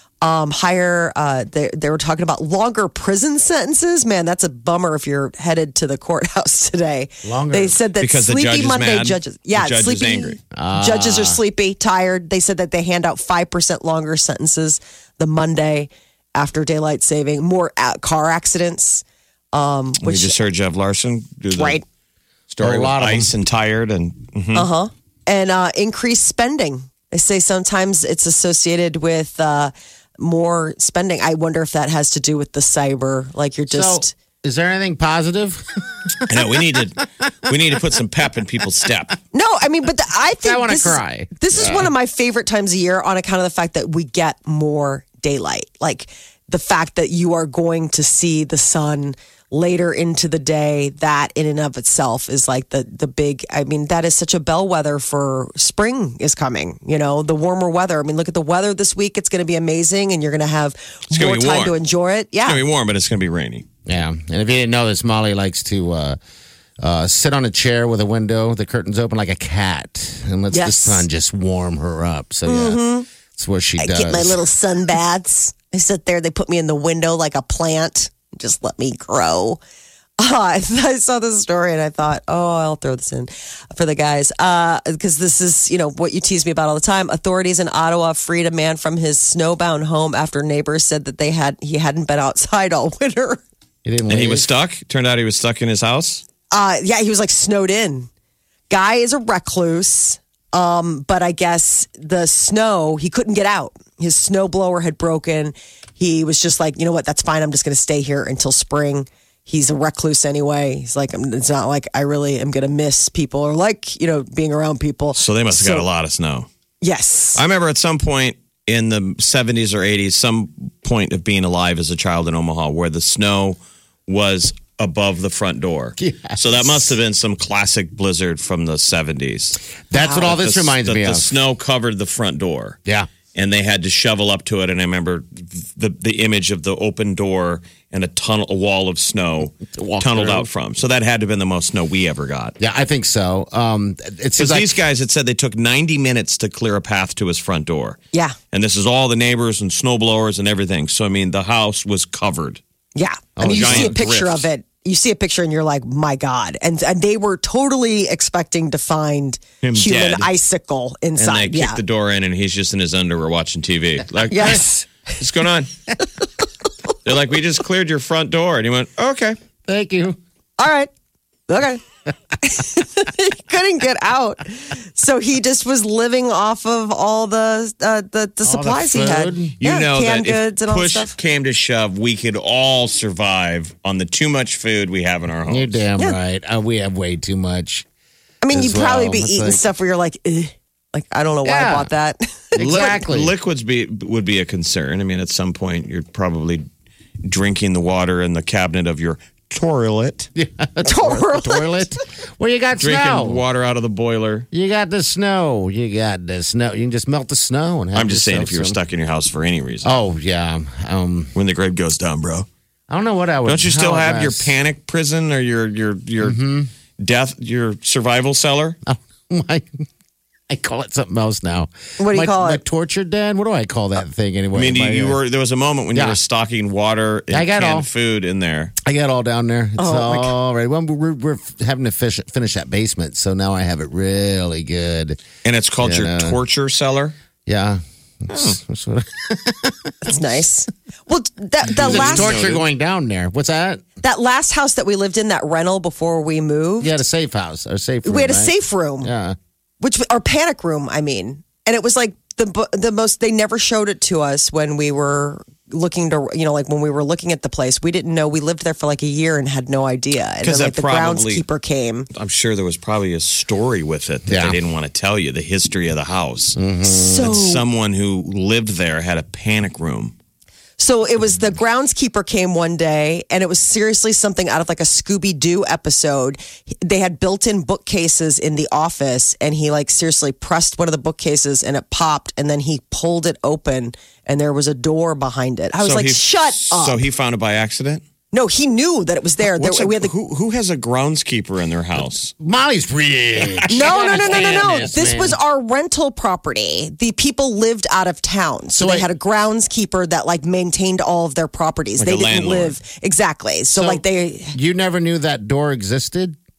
Um, higher, uh, they, they were talking about longer prison sentences. Man, that's a bummer if you're headed to the courthouse today. Longer. They said that Because the sleepy judge is Monday mad. judges. The Yeah, judge is sleepy angry. Ah. judges are sleepy, tired. They said that they hand out five percent longer sentences the Monday after daylight saving. More a car accidents, um, we which just heard Jeff Larson do the right, story A with lot of 'em. ice and tired and mm-hmm. uh huh, and uh, increased spending. They say sometimes it's associated with uh, more spending. I wonder if that has to do with the cyber, like you're just. so, is there anything positive? I know we need to we need to put some pep in people's step. No, I mean, but the, I think wanna this is- cry. this is one of my favorite times of year on account of the fact that we get more daylight, like the fact that you are going to see the sun later into the day. That in and of itself is like the the big. I mean, that is such a bellwether for spring is coming. You know, the warmer weather. I mean, look at the weather this week. It's going to be amazing, and you're going to have gonna more be time warm. to enjoy it. It's Yeah, gonna be warm, but it's gonna be rainy. yeah, and if you didn't know this, Molly likes to uh, Uh, sit on a chair with a window, the curtains open like a cat, and lets the Yes. Mm-hmm. sun just warm her up. So yeah, that's what she I does. get my little sun baths. I sit there. They put me in the window like a plant. Just let me grow. Ah, I saw this story and I thought, oh, I'll throw this in for the guys because this is, you know, what you tease me about all the time. Authorities in Ottawa freed a man from his snowbound home after neighbors said that they had he hadn't been outside all winter. He didn't And he leave. was stuck. Turned out he was stuck in his house. Uh, yeah, he was like snowed in. Guy is a recluse, um, but I guess the snow, he couldn't get out. His snow blower had broken. He was just like, you know what, that's fine. I'm just going to stay here until spring. He's a recluse anyway. He's like, I'm- it's not like I really am going to miss people or like, you know, being around people. So they must have got So- a lot of snow. Yes. I remember at some point in the 70s or 80s, some point of being alive as a child in Omaha where the snow was above the front door. So that must have been some classic blizzard from the 70s. That's what all Oh, this The- reminds that me the of. snow covered the front door. Yeah. And they had to shovel up to it. And I remember the, the image of the open door and a tunnel, a wall of snow walk tunneled through. out from. So that had to have been the most snow we ever got. Yeah, I think so. Um, it seems Because like these guys had said they took 90 minutes to clear a path to his front door. Yeah. And this is all the neighbors and snowblowers and everything. So, I mean, the house was covered. Yeah. I mean, you see a Oh, giant picture drifts. of it. You see a picture and you're like, my God. And, and they were totally expecting to find Him human dead. icicle And they inside. kicked yeah. the door in, and he's just in his underwear watching TV. Like, Yes. "Hey, what's going on? They're like, we just cleared your front door. And he went, okay. thank you. all right, okay. he couldn't get out, so he just was living off of all the uh, the, the supplies he had. food? You yeah, know canned that goods if and all that push stuff. came to shove, we could all survive on the too much food we have in our home. You're damn Yeah. right. Uh, we have way too much. I mean, as you'd probably well. be It's eating like- stuff where you're like, "Ugh." like I don't know why I Yeah. bought that. Exactly. Liquids be would be a concern. I mean, at some point, you're probably drinking the water in the cabinet of your toilet, Totally. toilet. Well, you got drinking snow. water out of the boiler. You got the snow. You got the snow. You can just melt the snow and have I'm just saying, yourself if you were some- stuck in your house for any reason, Oh yeah. Um, when the grid goes down, bro, I don't know what I would. don't you still how I'd have your ask. panic prison or your your your Mm-hmm. death your survival cellar? my I call it something else now. What do you my, call my it? torture den? What do I call that thing anyway? I mean, you, My, you uh, were there was a moment when you Yeah. were stocking water and I got canned all- food in there. I got all down there. It's Oh, my God. all right. Well, we're, we're having to fish, finish that basement, so now I have it really good. And it's called your Yeah. torture cellar. Yeah. That's- Hmm. that's what I- That's nice. Well, that that There's last torture going down there. What's that? that last house that we lived in, that rental before we moved, You had a safe house or safe. Room, we had a right? safe room. Yeah. which our panic room, I mean, and it was like the bu- the most they never showed it to us when we were looking to you know like when we were looking at the place we didn't know we lived there for like a year and had no idea and 'Cause then like that the probably- groundskeeper came I'm sure there was probably a story with it that Yeah. Mm-hmm. they didn't want to tell you the history of the house. so Someone who lived there had a panic room. so it was the groundskeeper came one day and it was seriously something out of like a scooby-doo episode they had built-in bookcases in the office and he like seriously pressed one of the bookcases and it popped and then he pulled it open and there was a door behind it i was So like he- shut up So he found it by accident. No, he knew that it was there. There- What's a- we had the, who, who has a groundskeeper in their house? Molly's rich. no, no, no, no, no, no. Yes, This man. was our rental property. The people lived out of town, so, So they I- had a groundskeeper that like maintained all of their properties. Like they a didn't landlord. live exactly. So, So- like they, You never knew that door existed.